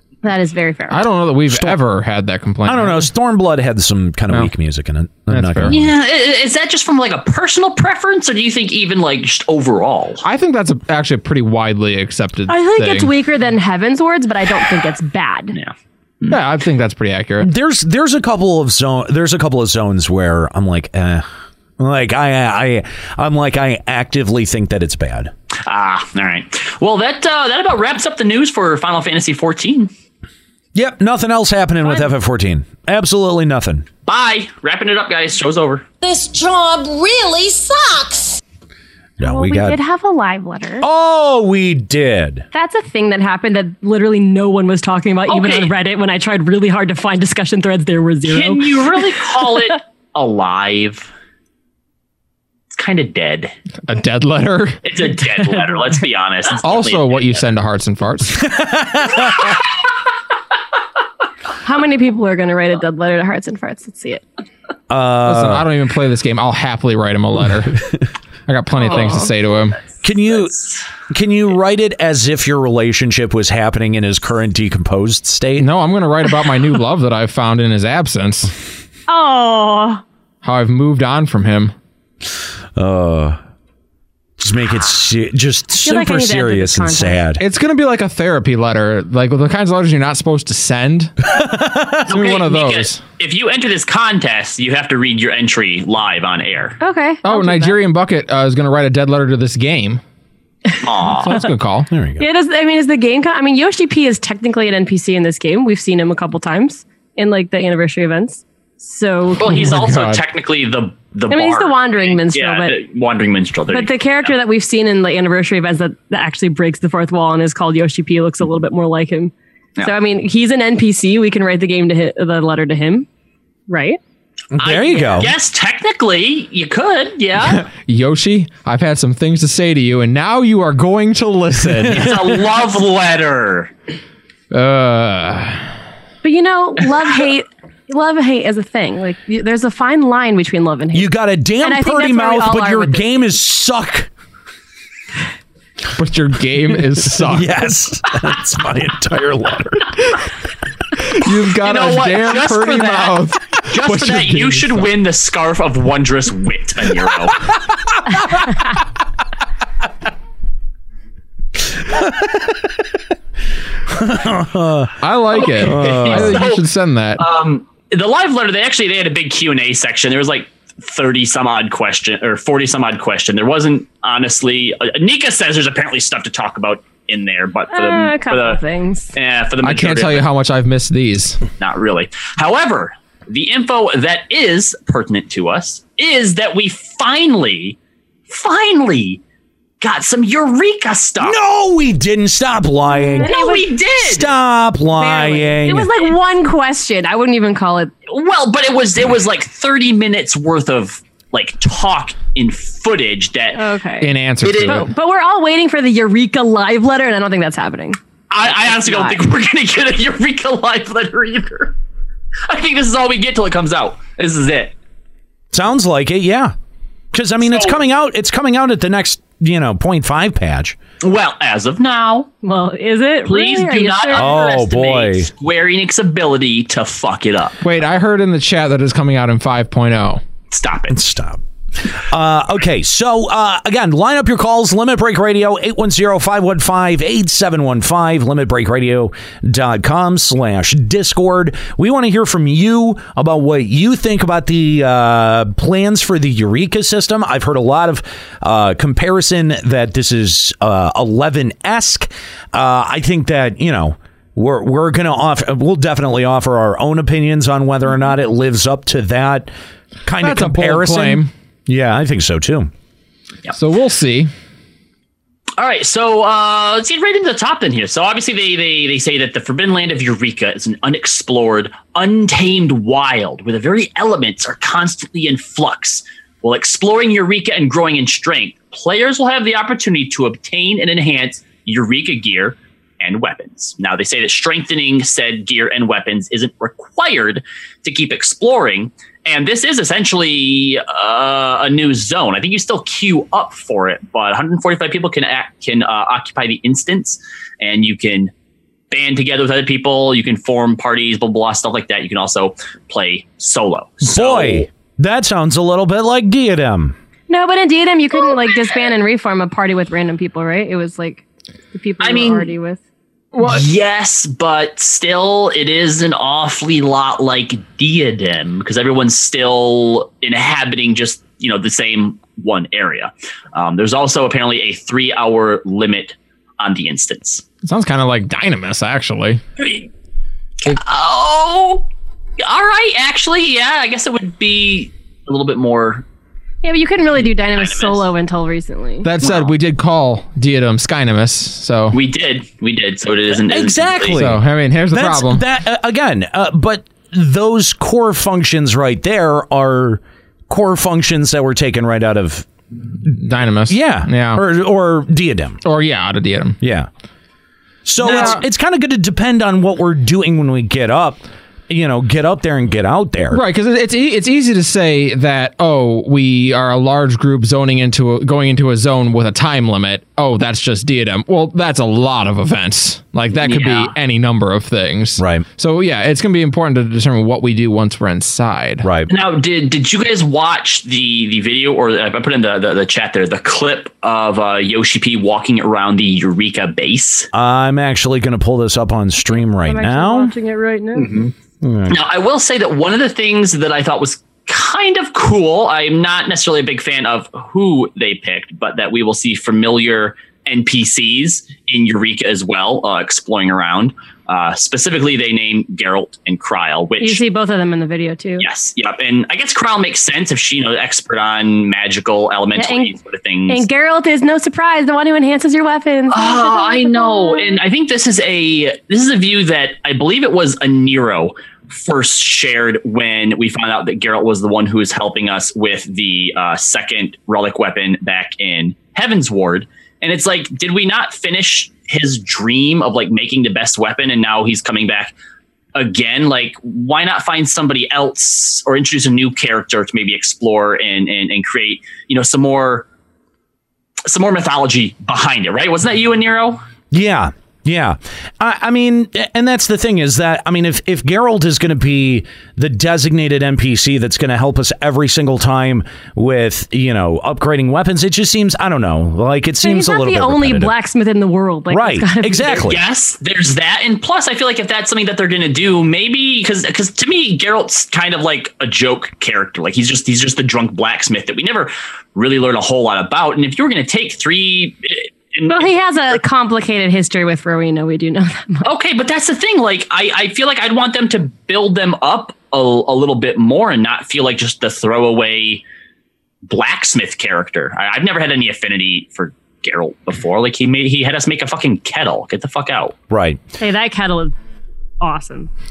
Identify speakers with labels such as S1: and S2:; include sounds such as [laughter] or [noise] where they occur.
S1: That is very fair.
S2: I don't know that we've ever had that complaint.
S3: I don't know. Stormblood had some kind of
S2: No.
S3: weak music in it. I'm
S2: That's
S3: not gonna-
S2: fair.
S4: Yeah, i- i- is that just from like a personal preference, or do you think even like just overall?
S2: I think that's a, actually a pretty widely accepted.
S1: I think
S2: thing.
S1: it's weaker than Heaven's Words, but I don't think it's bad.
S2: Yeah, I think that's pretty accurate.
S3: There's there's a couple of zone there's a couple of zones where I'm like, eh. like I I I'm like I actively think that it's bad.
S4: Ah, all right. Well, that uh, that about wraps up the news for Final Fantasy 14.
S3: Yep, nothing else happening with FF14. Absolutely nothing.
S4: Bye. Wrapping it up, guys. Show's over.
S5: This job really sucks.
S3: No,
S1: Well,
S3: we
S1: we,
S3: got.
S1: did have a live letter.
S3: oh, we did.
S1: That's a thing that happened that literally no one was talking about, even
S4: Okay.
S1: on Reddit. When I tried really hard to find discussion threads, there were zero.
S4: Can you really call it [laughs] alive? It's kind of dead.
S2: A dead
S3: [laughs]
S2: letter.
S4: It's a dead letter. Let's be honest. It's
S2: Also,
S4: definitely a
S2: what
S4: dead
S2: you
S4: letter.
S2: send to Hearts and
S3: [laughs]
S2: Farts.
S1: How many people are going to write a dead letter to Hearts and Farts? Let's see it.
S2: Listen,
S3: Uh.
S2: I don't even play this game. I'll happily write him a
S3: [laughs]
S2: letter. I got plenty of things to say to him.
S3: Can you can you write it as if your relationship was happening in his current decomposed state?
S2: No, I'm going to write about my new love that I've found in his absence,
S1: Oh,
S2: how I've moved on from him.
S3: Just make it se- just
S1: feel like I
S3: super
S1: need to edit
S3: serious
S1: this
S3: and
S1: content.
S3: sad.
S2: It's going to be like a therapy letter, like the kinds of letters you're not supposed to
S3: [laughs]
S2: send. It's gonna be
S4: Hey,
S2: one of
S4: Nika,
S2: those.
S4: If you enter this contest, you have to read your entry live on air.
S1: okay.
S2: Oh, Nigerian Bucket uh, is going to write a dead letter to this game.
S4: Aw.
S2: So that's a good call.
S3: There you
S1: Yeah, does I mean is the game? Con- I mean Yoshi P is technically an NPC in this game. We've seen him a couple times in like the anniversary events. So
S4: Well, he's
S1: Oh my
S4: also
S1: God.
S4: technically the the.
S1: I mean, he's
S4: bard.
S1: the wandering minstrel,
S4: Yeah,
S1: but-
S4: the wandering minstrel. There
S1: But
S4: you
S1: the
S4: go.
S1: character that we've seen in the anniversary events that, that actually breaks the fourth wall and is called Yoshi P looks a little bit more like him.
S4: Yeah.
S1: So I mean, he's an NPC. We can write the game to hi the letter to him, right?
S3: There you go.
S4: Yes, technically you could. Yeah,
S2: Yoshi, I've had some things to say to you, and now you are going to listen.
S4: [laughs] it's a love letter.
S2: uh,
S1: [laughs] But you know, love hate, love hate is a thing. Like y- there's a fine line between love and hate.
S3: You got a
S1: And I
S3: damn
S1: think
S3: pretty
S1: that's where we
S3: mouth,
S1: all
S3: but
S1: are
S3: your
S1: with this.
S3: game is suck. [laughs]
S2: but your game
S4: [laughs]
S2: is suck.
S1: [laughs]
S3: Yes, that's my entire letter.
S2: You've got
S4: You know
S2: a
S4: what?
S2: damn
S4: Just for
S2: pretty
S4: that-
S2: mouth.
S4: [laughs] Just
S2: but
S4: for
S2: your
S4: that, you
S2: game
S4: should
S2: sucks.
S4: win the scarf of wondrous wit, a Nero.
S2: I like it. I think you
S4: so-
S2: should send that.
S4: um, the live letter, they actually they had a big Q and A section. There was like thirty some odd question or forty some odd question. There wasn't honestly. Uh, Nika says there's apparently stuff to talk about in there, but for the,
S1: Uh, a
S4: for
S1: couple of
S4: the
S1: things.
S4: eh, for the
S2: I
S4: majority,
S2: can't tell
S4: of
S2: you
S4: it,
S2: how much I've missed these.
S4: not really. However, the info that is pertinent to us is that we finally, finally got some Eureka stuff.
S3: No, Oh, we didn't. Stop lying.
S4: No, we did.
S3: Stop
S1: Barely.
S3: lying.
S1: It was like one question. I wouldn't even call it.
S4: Well, but it was it was like 30 minutes worth of like talk in footage that
S1: Okay.
S2: In answer
S4: It is-
S2: to it.
S1: but, but we're all waiting for the Eureka live letter, and I don't think that's happening.
S4: I, I honestly don't
S1: Why?
S4: think we're gonna get a Eureka live letter either. I think this is all we get till it comes out. This is it.
S3: Sounds like it. Yeah, because I mean, it's
S4: So-
S3: coming out. It's coming out at the next, you know, point five patch.
S4: Well, as of now,
S1: Well, is it?
S4: please
S1: Really? Are
S4: do
S1: you
S4: not
S1: sure?
S3: Oh, boy.
S4: underestimate Square Enix's ability to fuck it up.
S2: Wait, I heard in the chat that it's coming out in oh. 5.0.
S4: Stop it.
S3: Stop. Uh, okay, so uh, again, line up your calls. Limit Break Radio, 810-515-8715, limitbreakradio.com slash Discord. We want to hear from you about what you think about the uh, plans for the Eureka system. I've heard a lot of uh, comparison that this is uh, 11-esque. Uh, I think that, you know, we're we're going to offer we'll definitely offer our own opinions on whether or not it lives up to that kind
S2: That's a
S3: of
S2: bold
S3: comparison.
S2: claim.
S3: Yeah, I think so too.
S2: So we'll see.
S4: All right, so uh, let's get right into the top then here. So obviously they, they they say that the Forbidden Land of Eureka is an unexplored, untamed wild where the very elements are constantly in flux. While exploring Eureka and growing in strength, players will have the opportunity to obtain and enhance Eureka gear and weapons. Now they say that strengthening said gear and weapons isn't required to keep exploring, and this is essentially uh, a new zone. I think you still queue up for it, but 145 people can act, can uh, occupy the instance, and you can band together with other people. You can form parties, blah blah stuff like that. You can also play solo. So-
S3: Boy, that sounds a little bit like Diadem.
S1: No, but in DDM you couldn't like disband and reform a party with random people, right? It was like the people
S4: I
S1: you
S4: mean-
S1: were already with.
S4: Yes, but still, it is an awfully lot like Diadem because everyone's still inhabiting just you know the same one area. Um, there's also apparently a three-hour limit on the instance.
S2: It sounds kind of like Dynamis, actually.
S4: Oh, all right. Actually, yeah, I guess it would be a little bit more.
S1: Yeah, but you couldn't really do Dynamis solo until recently.
S2: That said, we did call Diadem Skynamis, so.
S4: We did, we did. So it isn't isn't
S3: Exactly.
S2: so, I mean, here's the
S3: That's
S2: problem.
S3: that uh, again. Uh, but those core functions right there are core functions that were taken right out of
S2: Dynamis.
S3: yeah,
S2: Yeah. Or,
S3: or or Diadem.
S2: yeah, out of Diadem.
S3: Yeah. So it's it's kind of good to depend on what we're doing when we get up. You know, get up there and get out there.
S2: Right, because it's e- it's easy to say that oh we are a large group zoning into a, going into a zone with a time limit. Oh, that's just diadem. Well, that's a lot of events. Like that could
S4: Yeah.
S2: be any number of things.
S3: Right.
S2: So yeah, it's gonna be important to determine what we do once we're inside.
S3: Right.
S4: Now, did did you guys watch the the video or uh, I put in the the, the chat there the clip of uh, Yoshi P walking around the Eureka base?
S3: I'm actually going to pull this up on stream right
S1: I'm actually
S3: now.
S1: watching it right now.
S4: Now, I will say that one of the things that I thought was kind of cool. I'm not necessarily a big fan of who they picked, but that we will see familiar NPCs in Eureka as well, uh, exploring around. Uh, specifically, they name Geralt and Kryl, which
S1: You see both of them in the video too.
S4: Yes. Yep. And I guess Kryl makes sense if she you know expert on magical elemental
S1: and-
S4: sort of things.
S1: And Geralt is no surprise, the one who enhances your weapons.
S4: Oh, I know. And I think this is a this is a view that I believe it was a Nero first shared when we found out that Geralt was the one who was helping us with the uh, second relic weapon back in Heaven's Ward. And it's like, did we not finish his dream of like making the best weapon and now he's coming back again? Like, why not find somebody else or introduce a new character to maybe explore and and, and create, you know, some more some more mythology behind it, right? Wasn't that you and Nero?
S3: Yeah. Yeah. I, I mean, and that's the thing is that, I mean, if, if Geralt is going to be the designated NPC that's going to help us every single time with, you know, upgrading weapons, it just seems, I don't know, like it
S1: He's
S3: seems a
S1: not
S3: little
S1: the
S3: bit
S1: only
S3: repetitive.
S1: blacksmith in the world. Like,
S3: Right,
S1: it's gotta be-
S3: exactly.
S4: Yes, there's that, and plus, I feel like if that's something that they're gonna do, maybe because because to me, Geralt's kind of like a joke character. Like he's just he's just the drunk blacksmith that we never really learn a whole lot about. And if you were gonna take three, eh,
S1: Well, he has a complicated history with Rowena. We do know that.
S4: okay, but that's the thing. Like I I feel like I'd want them to build them up a, a little bit more and not feel like just the throwaway blacksmith character. I, I've never had any affinity for Geralt before. Like he made he had us make a fucking kettle. Get the fuck out.
S3: Right.
S1: Hey, that kettle is awesome.